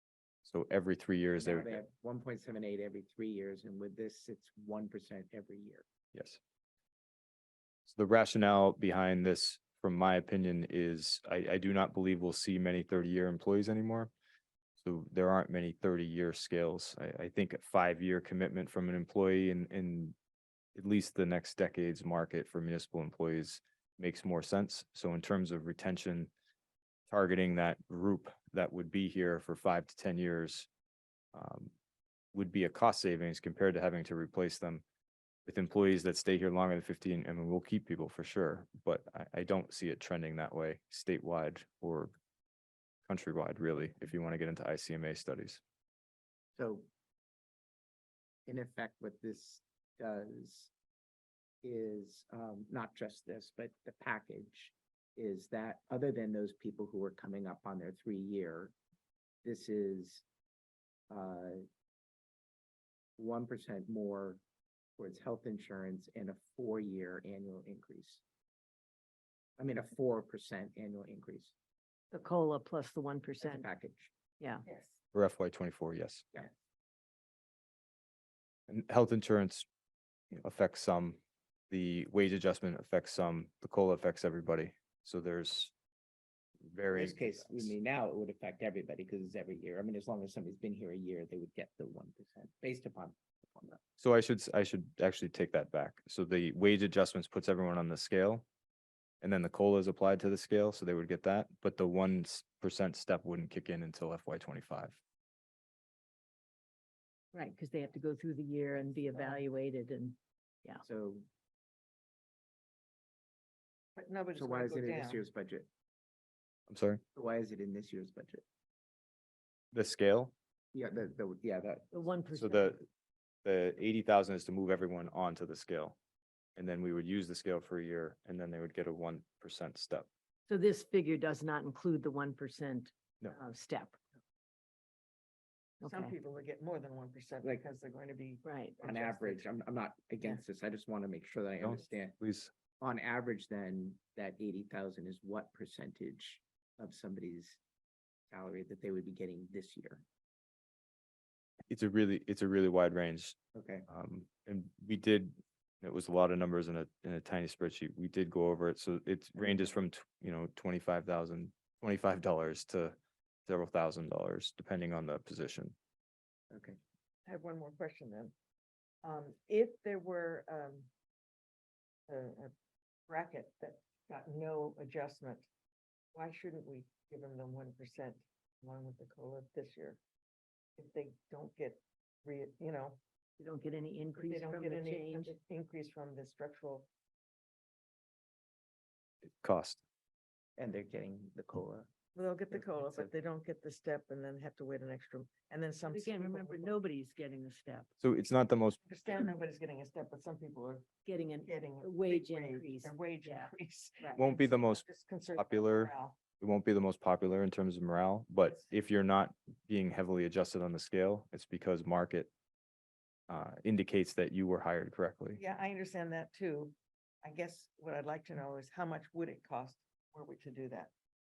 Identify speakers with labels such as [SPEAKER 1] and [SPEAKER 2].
[SPEAKER 1] So every three years, they
[SPEAKER 2] Now
[SPEAKER 1] would,
[SPEAKER 2] they have one point seven eight every three years, and with this, it's one percent every year.
[SPEAKER 1] yes. So The rationale behind this, from my opinion, is I, I do not believe we'll see many thirty-year employees anymore. So there aren't many thirty-year scales. I, I think a five-year commitment from an employee in, in at least the next decade's market for municipal employees makes more sense. So in terms of retention, targeting that group that would be here for five to ten years um, would be a cost savings compared to having to replace them with employees that stay here longer than fifteen, and we'll keep people for sure, but I, I don't see it trending that way statewide or countrywide, really, if you want to get into ICMA studies.
[SPEAKER 2] So in effect, what this does is um, not just this, but the package is that other than those people who are coming up on their three-year, this is uh, one percent more towards health insurance and a four-year annual increase. I mean, a four percent annual increase
[SPEAKER 3] The COLA plus the one
[SPEAKER 2] That's the
[SPEAKER 3] percent,
[SPEAKER 2] package.
[SPEAKER 3] yeah.
[SPEAKER 4] Yes.
[SPEAKER 1] For FY twenty-four, yes.
[SPEAKER 2] Yeah.
[SPEAKER 1] And health insurance you know, affects some, the wage adjustment affects some, the COLA affects everybody, so there's
[SPEAKER 2] In
[SPEAKER 1] varying.
[SPEAKER 2] this case, I
[SPEAKER 1] impacts.
[SPEAKER 2] mean, now it would affect everybody because it's every year. I mean, as long as somebody's been here a year, they would get the one percent based upon. the formula.
[SPEAKER 1] So I should, s- I should actually take that back. So the wage adjustments puts everyone on the scale. And then the COLA is applied to the scale, so they would get that, but the one percent step wouldn't kick in until FY twenty-five.
[SPEAKER 3] Right, because they have to go through the year and be evaluated and
[SPEAKER 2] So,
[SPEAKER 4] But nobody's
[SPEAKER 2] so why
[SPEAKER 4] gonna
[SPEAKER 2] is
[SPEAKER 4] go
[SPEAKER 2] it in this
[SPEAKER 4] down.
[SPEAKER 2] year's budget?
[SPEAKER 1] I'm sorry,
[SPEAKER 2] Why is it in this year's budget?
[SPEAKER 1] the scale?
[SPEAKER 2] Yeah, the, the, yeah, that,
[SPEAKER 3] the one percent.
[SPEAKER 1] So the, the eighty thousand is to move everyone onto the scale. And then we would use the scale for a year and then they would get a one percent step.
[SPEAKER 3] So this figure does not include the one percent uh,
[SPEAKER 1] No.
[SPEAKER 3] step.
[SPEAKER 4] Some
[SPEAKER 3] Okay,
[SPEAKER 4] people will get more than one percent
[SPEAKER 2] Like-
[SPEAKER 4] because they're going to be.
[SPEAKER 3] right.
[SPEAKER 2] on
[SPEAKER 4] Adjusted.
[SPEAKER 2] average, I'm, I'm not against this. I just want to make sure that I
[SPEAKER 1] No.
[SPEAKER 2] understand.
[SPEAKER 1] Please,
[SPEAKER 2] On average, then, that eighty thousand is what percentage of somebody's salary that they would be getting this year?
[SPEAKER 1] it's a really, it's a really wide range.
[SPEAKER 2] Okay,
[SPEAKER 1] Um, and we did, it was a lot of numbers in a, in a tiny spreadsheet. We did go over it. So it ranges from, tw- you know, twenty-five thousand, twenty-five dollars to several thousand dollars, depending on the position.
[SPEAKER 2] okay.
[SPEAKER 4] I have one more question then. Um, if there were, um, a, a bracket that got no adjustment, why shouldn't we give them the one percent along with the COLA this year? If they don't get re, you know,
[SPEAKER 3] You don't get any
[SPEAKER 4] if they
[SPEAKER 3] increase
[SPEAKER 4] don't
[SPEAKER 3] from
[SPEAKER 4] get
[SPEAKER 3] the
[SPEAKER 4] any
[SPEAKER 3] change.
[SPEAKER 4] increase from the structural,
[SPEAKER 1] Cost.
[SPEAKER 2] And they're getting the COLA.
[SPEAKER 4] well, they'll get the
[SPEAKER 2] Yeah,
[SPEAKER 4] COLA,
[SPEAKER 2] it's a-
[SPEAKER 4] but they don't get the step and then have to wait an extra, and then some.
[SPEAKER 3] But Again,
[SPEAKER 4] people
[SPEAKER 3] remember,
[SPEAKER 4] will-
[SPEAKER 3] nobody's getting the step,
[SPEAKER 1] So it's not the most,
[SPEAKER 4] Understand nobody's getting a step, but some people are
[SPEAKER 3] getting an,
[SPEAKER 4] getting.
[SPEAKER 3] A
[SPEAKER 4] big
[SPEAKER 3] wage
[SPEAKER 4] raise,
[SPEAKER 3] increase,
[SPEAKER 4] A wage
[SPEAKER 3] yeah.
[SPEAKER 4] increase.
[SPEAKER 3] Right.
[SPEAKER 1] won't be the
[SPEAKER 4] I'm
[SPEAKER 1] most,
[SPEAKER 4] just concerned about
[SPEAKER 1] popular,
[SPEAKER 4] morale.
[SPEAKER 1] it won't be the most popular in terms of morale, but
[SPEAKER 4] Yes.
[SPEAKER 1] if you're not being heavily adjusted on the scale, it's because market uh, indicates that you were hired correctly.
[SPEAKER 4] Yeah, I understand that too. I guess what I'd like to know is how much would it cost were we to do that?